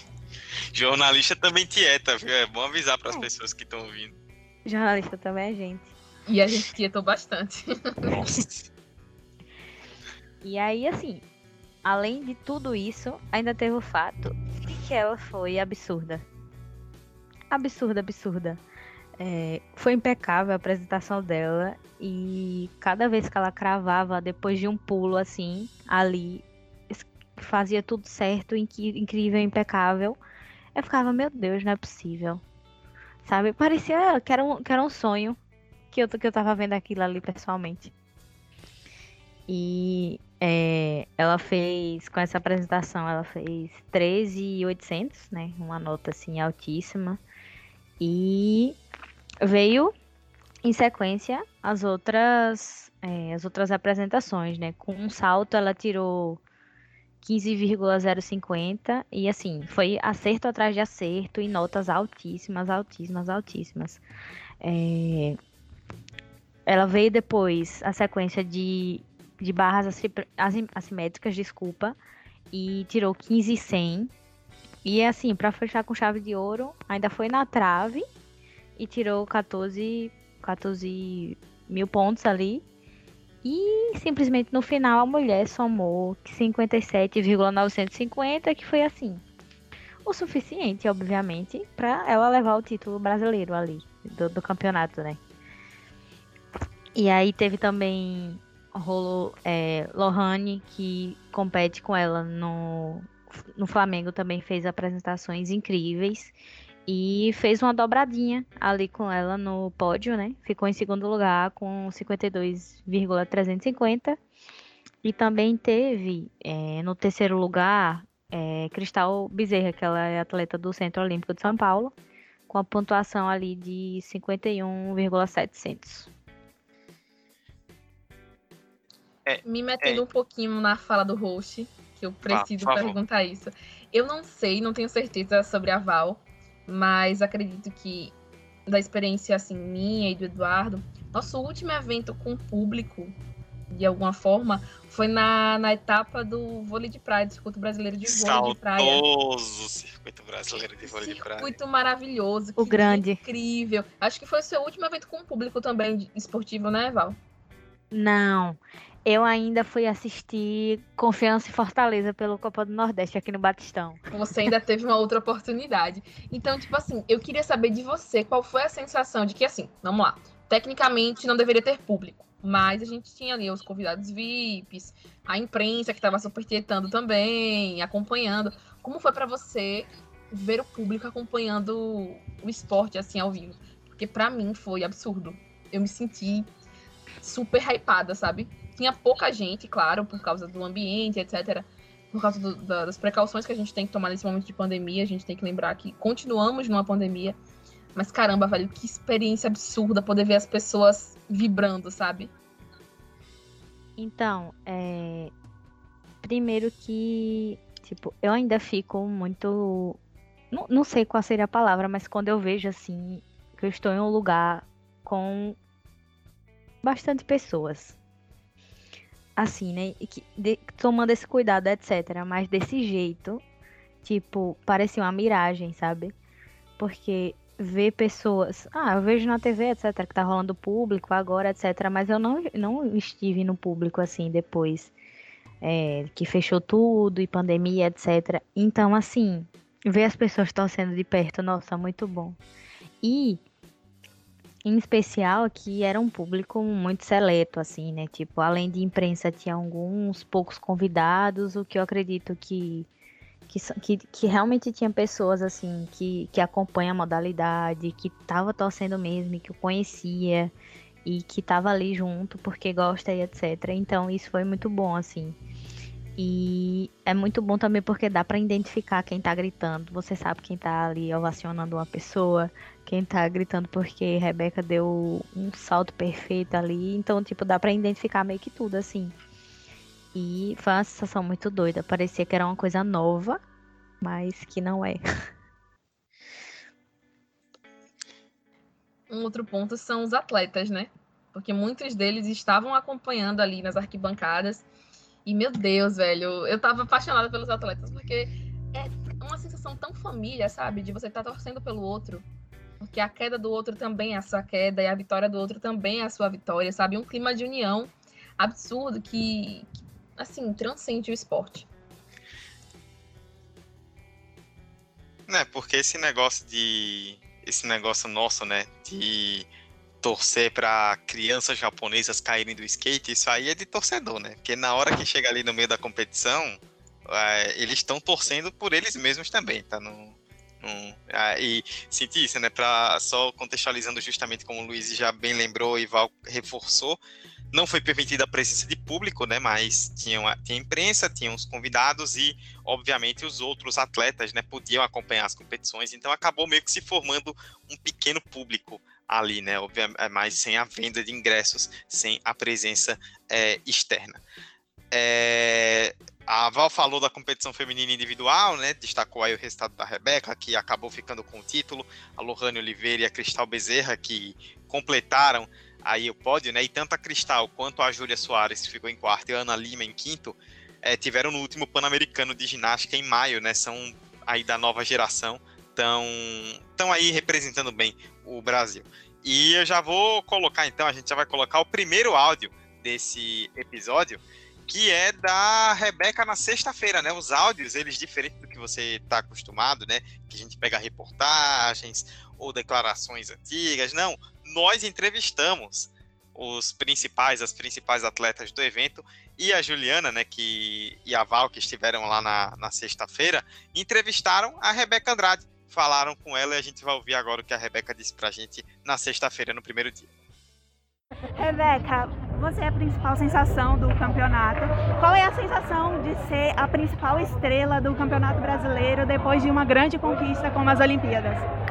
jornalista também tieta, viu? É bom avisar para as é. pessoas que estão ouvindo. Jornalista também é gente. E a gente tietou bastante. Nossa. E aí, assim, além de tudo isso, ainda teve o fato de que ela foi absurda. Absurda, absurda. É, foi impecável a apresentação dela e cada vez que ela cravava, depois de um pulo assim, ali, fazia tudo certo, incrível, impecável. Eu ficava, meu Deus, não é possível. Sabe? Parecia que era um, que era um sonho que eu, que eu tava vendo aquilo ali pessoalmente. E é, ela fez, com essa apresentação, ela fez 13,800, né? Uma nota assim altíssima. E veio em sequência as outras é, as outras apresentações, né? Com um salto ela tirou 15,050 e assim, foi acerto atrás de acerto e notas altíssimas, altíssimas, altíssimas. É... Ela veio depois a sequência de, de barras assimétricas, desculpa, e tirou 15,100. E assim, para fechar com chave de ouro, ainda foi na trave e tirou 14, 14 mil pontos ali. E simplesmente no final a mulher somou 57,950, que foi assim. O suficiente, obviamente, para ela levar o título brasileiro ali do, do, campeonato, né? E aí teve também rolou é, Lohane, que compete com ela no, no Flamengo, também fez apresentações incríveis e fez uma dobradinha ali com ela no pódio, né? Ficou em segundo lugar com 52,350. E também teve é, no terceiro lugar é, Cristal Bezerra, que ela é atleta do Centro Olímpico de São Paulo, com a pontuação ali de 51,700. É, Me metendo é. um pouquinho na fala do host, que eu preciso ah, perguntar isso. Eu não sei, não tenho certeza sobre a Val, mas acredito que da experiência assim minha e do Eduardo, nosso último evento com público, de alguma forma, foi na, na etapa do vôlei de praia, do circuito brasileiro de vôlei de praia. Saudoso circuito brasileiro de vôlei de praia. Circuito maravilhoso, o grande, incrível. Acho que foi o seu último evento com público também esportivo, né, Val? Não, eu ainda fui assistir Confiança e Fortaleza pelo Copa do Nordeste aqui no Batistão. Você ainda teve uma outra oportunidade. Então, tipo assim, eu queria saber de você qual foi a sensação de que, assim, vamos lá, tecnicamente não deveria ter público, mas a gente tinha ali os convidados VIPs, a imprensa que estava super tietando também, acompanhando. Como foi para você ver o público acompanhando o esporte assim ao vivo? Porque para mim foi absurdo. Eu me senti super hypada, sabe? Tinha pouca gente, claro, por causa do ambiente, etc. Por causa do, da, das precauções que a gente tem que tomar nesse momento de pandemia. A gente tem que lembrar que continuamos numa pandemia. Mas caramba, velho, que experiência absurda poder ver as pessoas vibrando, sabe? Então, é... primeiro que, tipo, eu ainda fico muito. Não, não sei qual seria a palavra, mas quando eu vejo assim, que eu estou em um lugar com bastante pessoas assim, né? Que, de, tomando esse cuidado, etc. Mas desse jeito, tipo, parecia uma miragem, sabe? Porque ver pessoas. Ah, eu vejo na TV, etc., que tá rolando público agora, etc. Mas eu não, não estive no público assim depois. É, que fechou tudo e pandemia, etc. Então, assim, ver as pessoas torcendo de perto, nossa, muito bom. E em especial que era um público muito seleto, assim, né? Tipo, além de imprensa, tinha alguns poucos convidados, o que eu acredito que que, que, realmente tinha pessoas assim que, que acompanham a modalidade, que tava torcendo mesmo, que o conhecia e que tava ali junto porque gosta e etc. Então isso foi muito bom assim. E é muito bom também porque dá para identificar quem tá gritando. Você sabe quem tá ali ovacionando uma pessoa, quem tá gritando porque Rebeca deu um salto perfeito ali. Então, tipo, dá para identificar meio que tudo assim. E foi uma sensação muito doida. Parecia que era uma coisa nova, mas que não é. Um outro ponto são os atletas, né? Porque muitos deles estavam acompanhando ali nas arquibancadas. E, meu Deus, velho, eu tava apaixonada pelos atletas, porque é uma sensação tão família, sabe? De você estar tá torcendo pelo outro. Porque a queda do outro também é a sua queda, e a vitória do outro também é a sua vitória, sabe? Um clima de união absurdo que, que assim, transcende o esporte. Né, porque esse negócio de. Esse negócio nosso, né? De torcer para crianças japonesas caírem do skate, isso aí é de torcedor, né? Porque na hora que chega ali no meio da competição, é, eles estão torcendo por eles mesmos também, tá? No, no, é, e senti isso, né? Pra, só contextualizando justamente como o Luiz já bem lembrou e Val reforçou, não foi permitida a presença de público, né? Mas tinha, uma, tinha imprensa, tinha os convidados e, obviamente, os outros atletas, né? Podiam acompanhar as competições. Então acabou meio que se formando um pequeno público ali, né? É, mas sem a venda de ingressos, sem a presença é, externa. É, a Val falou da competição feminina individual, né? Destacou aí o resultado da Rebeca, que acabou ficando com o título, a Lohane Oliveira e a Cristal Bezerra, que completaram aí o pódio, né? E tanto a Cristal quanto a Júlia Soares, que ficou em quarto, e a Ana Lima em quinto, é, tiveram no último Pan-Americano de Ginástica em maio, né? São aí da nova geração, estão tão aí representando bem o Brasil. E eu já vou colocar, então, a gente já vai colocar o primeiro áudio desse episódio, que é da Rebeca na sexta-feira, né? Os áudios, eles diferentes do que você está acostumado, né? Que a gente pega reportagens ou declarações antigas. Não, nós entrevistamos os principais, as principais atletas do evento e a Juliana, né, que e a Val que estiveram lá na, na sexta-feira, entrevistaram a Rebeca Andrade, falaram com ela e a gente vai ouvir agora o que a Rebeca disse pra gente na sexta-feira, no primeiro dia. Rebeca, você é a principal sensação do campeonato. Qual é a sensação de ser a principal estrela do Campeonato Brasileiro depois de uma grande conquista como as Olimpíadas?